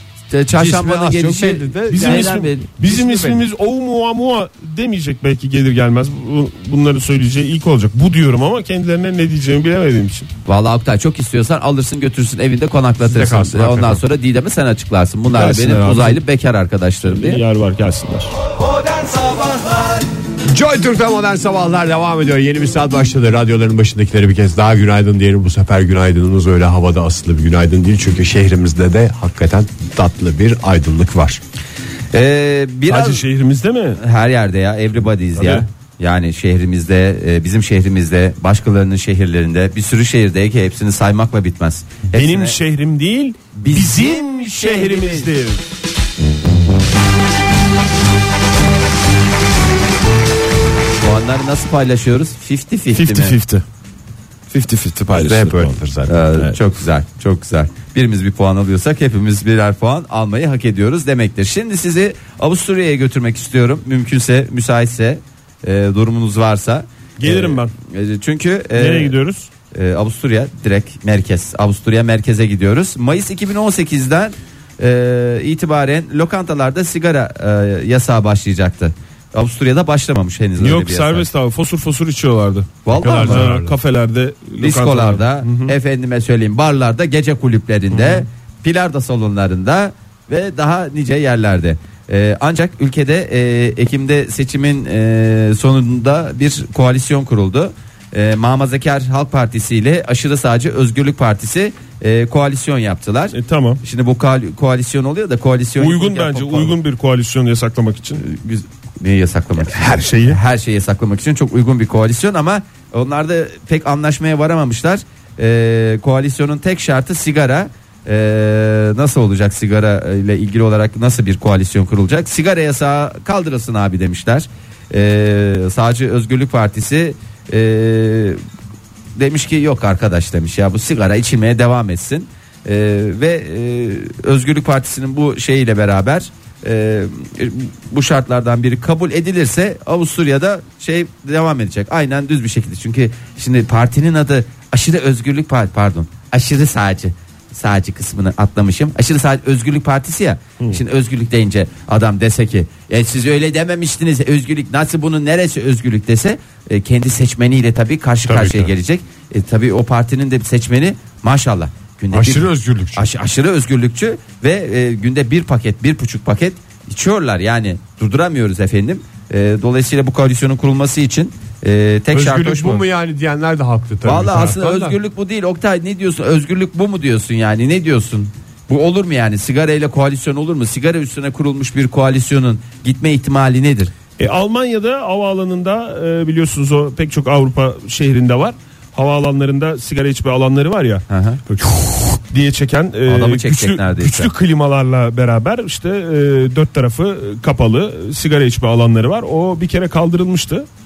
İşte çarşambanın az çok gelişi belli de Bizim, Şeyler ismi- belli. bizim İsmi ismimiz o mua mua demeyecek belki gelir gelmez. Bu- Bunları söyleyeceği ilk olacak. Bu diyorum ama kendilerine ne diyeceğimi bilemediğim için. Vallahi Oktay çok istiyorsan alırsın götürsün evinde Size konaklatırsın. kalsın, Ve Ondan hakikaten. sonra Didem'i sen açıklarsın. Bunlar Gelsinler benim abi. uzaylı bekar arkadaşlarım Bir diye. yer var gelsinler. Modern Sabahlar Joy Türk'te modern sabahlar devam ediyor. Yeni bir saat başladı. Radyoların başındakileri bir kez daha günaydın diyelim. Bu sefer günaydınımız öyle havada asılı bir günaydın değil. Çünkü şehrimizde de hakikaten tatlı bir aydınlık var. Ee, biraz Sadece şehrimizde mi? her yerde ya everybody's ya. Yani şehrimizde e, bizim şehrimizde başkalarının şehirlerinde bir sürü şehirde ki hepsini saymakla bitmez. Hepsine- Benim şehrim değil, bizim şehrimizdir. puanları nasıl paylaşıyoruz? 50-50 mi? 50-50. 50-50 Ve paylaşılır. hep öyledir zaten. Ee, Çok güzel, çok güzel. Birimiz bir puan alıyorsak hepimiz birer puan almayı hak ediyoruz demektir. Şimdi sizi Avusturya'ya götürmek istiyorum. Mümkünse, müsaitse, e, durumunuz varsa. Gelirim ben. e, Çünkü e, Nereye gidiyoruz? e, Avusturya direkt merkez. Avusturya merkeze gidiyoruz. Mayıs 2018'den e, itibaren lokantalarda sigara e, yasağı başlayacaktı. Avusturya'da başlamamış henüz. öyle Yok bir yasak. serbest abi. Fosur fosur içiyorlardı. Vallahi Ne kadar mi? zararlı. Kafelerde, lokantalarda. diskolarda, efendime söyleyeyim barlarda, gece kulüplerinde, pilarda salonlarında ve daha nice yerlerde. Ee, ancak ülkede e, Ekim'de seçimin e, sonunda bir koalisyon kuruldu. E, Mamazekar Halk Partisi ile aşırı sağcı Özgürlük Partisi e, koalisyon yaptılar. E, tamam. Şimdi bu koal- koalisyon oluyor da koalisyon Uygun bence uygun bir koalisyon yasaklamak için. Güz- neyi yasaklamak için? Her şeyi. Her şeyi yasaklamak için çok uygun bir koalisyon ama onlar da pek anlaşmaya varamamışlar. Ee, koalisyonun tek şartı sigara. Ee, nasıl olacak sigara ile ilgili olarak nasıl bir koalisyon kurulacak? Sigara yasağı kaldırılsın abi demişler. Ee, Sağcı Özgürlük Partisi ee, demiş ki yok arkadaş demiş ya bu sigara içilmeye devam etsin Ee, ve e, Özgürlük Partisi'nin bu şeyiyle beraber e, bu şartlardan biri kabul edilirse Avusturya'da şey devam edecek aynen düz bir şekilde çünkü şimdi partinin adı aşırı Özgürlük Parti pardon aşırı sağcı sağcı kısmını atlamışım. Aşırı sağ Özgürlük Partisi ya. Şimdi özgürlük deyince adam dese ki e, siz öyle dememiştiniz. Özgürlük nasıl bunun neresi özgürlük dese e, kendi seçmeniyle tabii karşı karşıya gelecek. E, tabii o partinin de bir seçmeni maşallah. Günde Aşırı özgürlükçü. Aş- aşırı özgürlükçü ve e, günde bir paket bir buçuk paket içiyorlar yani durduramıyoruz efendim. E, dolayısıyla bu koalisyonun kurulması için e, tek şart Özgürlük hoş bu bu. mu yani diyenler de haklı tabii. Valla bir aslında taraftan da. özgürlük bu değil. Oktay ne diyorsun? Özgürlük bu mu diyorsun yani? Ne diyorsun? Bu olur mu yani? Sigara ile koalisyon olur mu? Sigara üstüne kurulmuş bir koalisyonun gitme ihtimali nedir? E, Almanya'da havaalanında e, biliyorsunuz o pek çok Avrupa şehrinde var. Havaalanlarında sigara içme alanları var ya. Hı hı. diye çeken e, Adamı çekecek güçlü, neredeyse. güçlü klimalarla beraber işte e, dört tarafı kapalı sigara içme alanları var. O bir kere kaldırılmıştı.